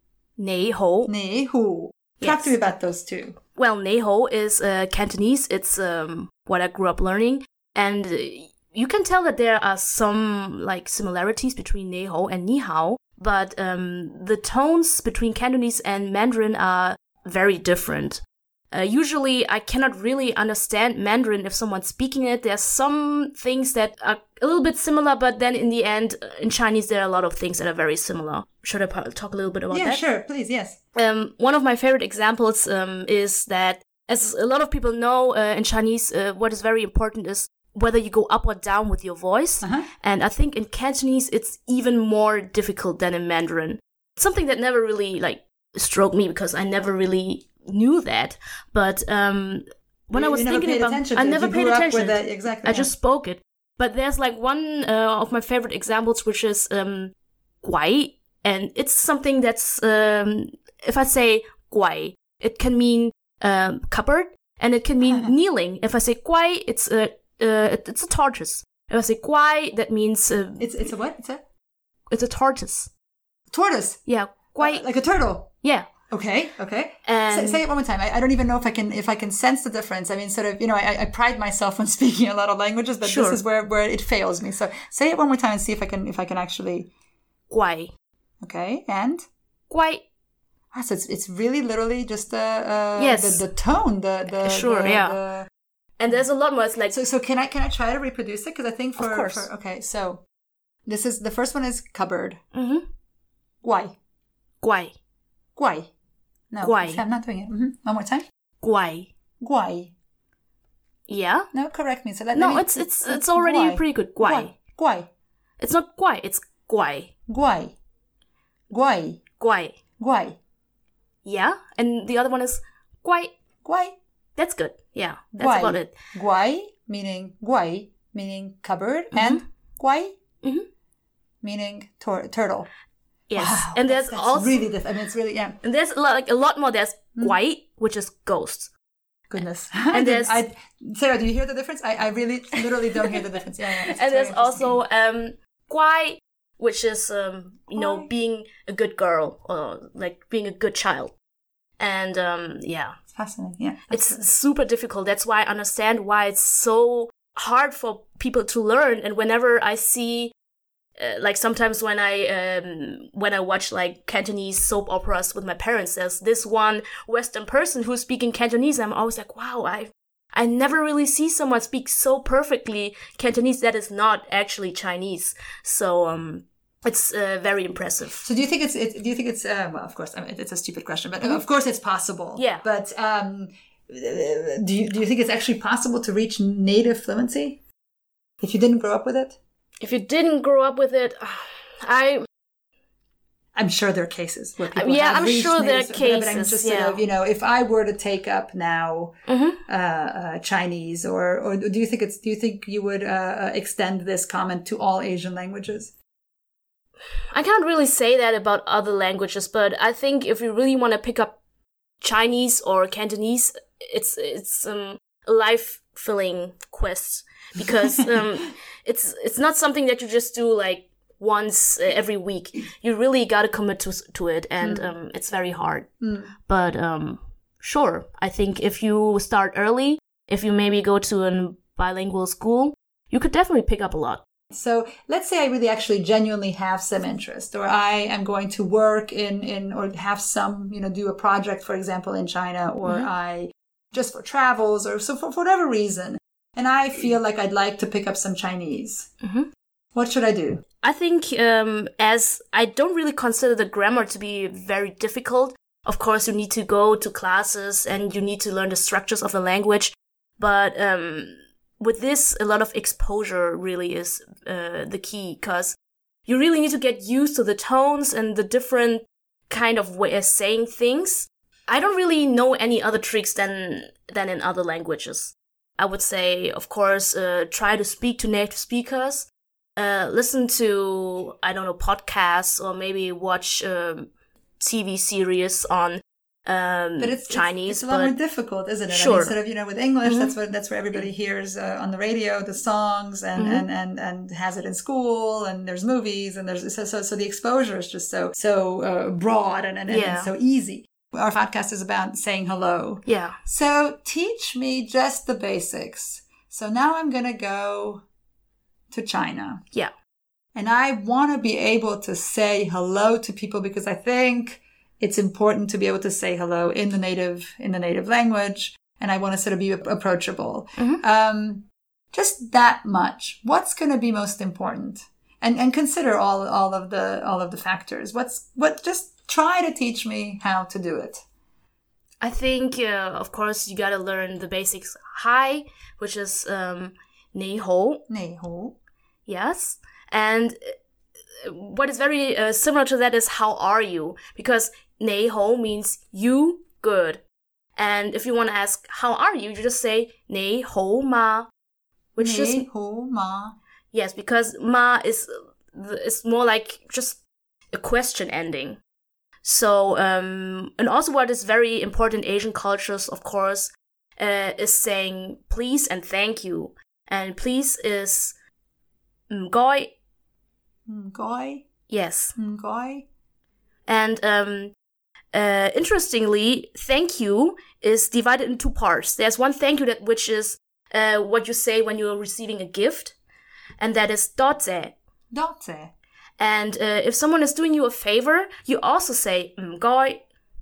Nei hou. ni hu. Talk Oh. Yes. to me about those two. Well, Neho is uh, Cantonese. It's um, what I grew up learning, and uh, you can tell that there are some like similarities between Neho and Nihao, but um, the tones between Cantonese and Mandarin are very different. Uh, usually, I cannot really understand Mandarin if someone's speaking it. There's some things that are a little bit similar, but then in the end, uh, in Chinese, there are a lot of things that are very similar. Should I pa- talk a little bit about yeah, that? sure, please, yes. um, one of my favorite examples um, is that, as a lot of people know uh, in Chinese, uh, what is very important is whether you go up or down with your voice. Uh-huh. And I think in Cantonese, it's even more difficult than in Mandarin. Something that never really like stroked me because I never really knew that. But um, when You- I was you never thinking paid about, attention I to it. never You paid grew up attention. with the- exactly, I yeah. just spoke it. But there's like one uh, of my favorite examples, which is um, guai, and it's something that's um, if I say guai, it can mean um, cupboard, and it can mean kneeling. If I say guai, it's a uh, it- it's a tortoise. If I say guai, that means uh, It's it's a what? It's a it's a tortoise. tortoise. Yeah, guai. Uh, like a turtle. yeah, Okay, okay. say, and say it one more time. I, I don't even know if I can if I can sense the difference. I mean, sort of, you know, I, I pride myself on speaking a lot of languages, but Sure. this is where, where it fails me. So say it one more time and see if I can if I can actually. guai, Okay, and guai. ah, so it's it's really literally just the uh, Yes. Uh, the, the tone the the Sure, the- yeah. the- And there's a lot more. It's like so so can I can I try to reproduce it because I think Of for course. for okay so this is the first one is cupboard mhm, guai guai, guai no Guai. I'm not doing it hmm one more time guai. guai Yeah. no correct me so let, No, let me, it's- it's- it's already pretty good. Guai. guai guai It's not guai. It's guai, Guai. Guai. guai. Guai. Yeah, and the other one is guai. Guai. That's good. Yeah, that's Guai. about it. Guai meaning guai meaning cupboard Mm-hmm. and guai Mhm. meaning tor- turtle. Yes, Wow, and that's- there's that's also really Hmm. diff- I mean it's really yeah. and there's a lot, like a lot more. There's guai, which is ghosts. Goodness. And there's- I, Sarah, do you hear the difference? I, I really literally don't hear the difference. Yeah. yeah, it's very and there's also um guai, which is um you know Guai. being a good girl or like being a good child. And um yeah, interesting. fascinating. Yeah. it's super difficult. That's why I understand why it's so hard for people to learn. And whenever I see, uh, like sometimes when I um, when I watch like Cantonese soap operas with my parents, there's this one Western person who's speaking Cantonese. I'm always like, wow, I I never really see someone speak so perfectly Cantonese that is not actually Chinese. So um, it's uh, very impressive. So do you think it's it, do you think it's um, well of course I mean, it's a stupid question but of course it's possible Mm-hmm. Yeah. but um, do you do you think it's actually possible to reach native fluency if you didn't grow up with it If you didn't grow up with it, I I'm sure there are cases where people Uh, yeah, have I'm reached sure there are native fluency, but I'm cases, just sort yeah. Mm-hmm. of, you know if I were to take up now uh, uh, Chinese or or do you think it's do you think you would uh, uh, extend this comment to all Asian languages I can't really say that about other languages, but I think if you really want to pick up Chinese or Cantonese, it's it's um, a life filling quest because um, it's it's not something that you just do like once uh, every week. You really gotta commit to s- to it, and um, it's very hard. Hmm. But um, sure, I think if you start early, if you maybe go to a bilingual school, you could definitely pick up a lot. So let's say I really actually genuinely have some interest, or I am going to work in, in or have some, you know, do a project, for example, in China, or I just for travels, or so for, for whatever reason. And I feel like I'd like to pick up some Chinese. Mhm. What should I do? I think um, as I don't really consider the grammar to be very difficult. Of course, you need to go to classes and you need to learn the structures of the language. But um, with this, a lot of exposure really is uh, the key because you really need to get used to the tones and the different kind of way of saying things. I don't really know any other tricks than than in other languages. I would say, of course, uh, try to speak to native speakers uh, listen to I don't know podcasts or maybe watch um, TV series on um, But it's it's- Chinese. It's, a lot but more difficult, isn't it? I Sure. Mm-hmm. mean, sort of, you know, with English, Mhm. that's what that's where everybody hears uh, on the radio the songs and, Mhm. and, and and has it in school, and there's movies, and there's so so, so the exposure is just so so uh, broad and and, and Yeah. so easy. Our podcast is about saying hello. yeah, So teach me just the basics. So now I'm gonna go to China yeah, and I want to be able to say hello to people because I think it's important to be able to say hello in the native in the native language, and I want to sort of be ap- approachable. Mhm. Um, just that much. What's going to be most important? And and consider all all of the all of the factors. What's what? Just try to teach me how to do it. I think uh, of course you gotta learn the basics. Hi, which is um, ni hou, Nei ho. yes, and uh, what is very uh, similar to that is how are you because nei hou means you good. And if you want to ask how are you, you just say nei hou ma, which is Nei ho ma. Yes, because ma is is more like just a question ending. So, um, and also what is very important in Asian cultures, of course, uh, is saying please and thank you, and please is "ngoi." mm Ngoi. Yes, mm Ngoi. and um, uh, interestingly, thank you is divided in two parts. There's one thank you that which is uh, what you say when you are receiving a gift, and that is "dotze." Dote. And uh, if someone is doing you a favor, you also say "Mm, "ngoi."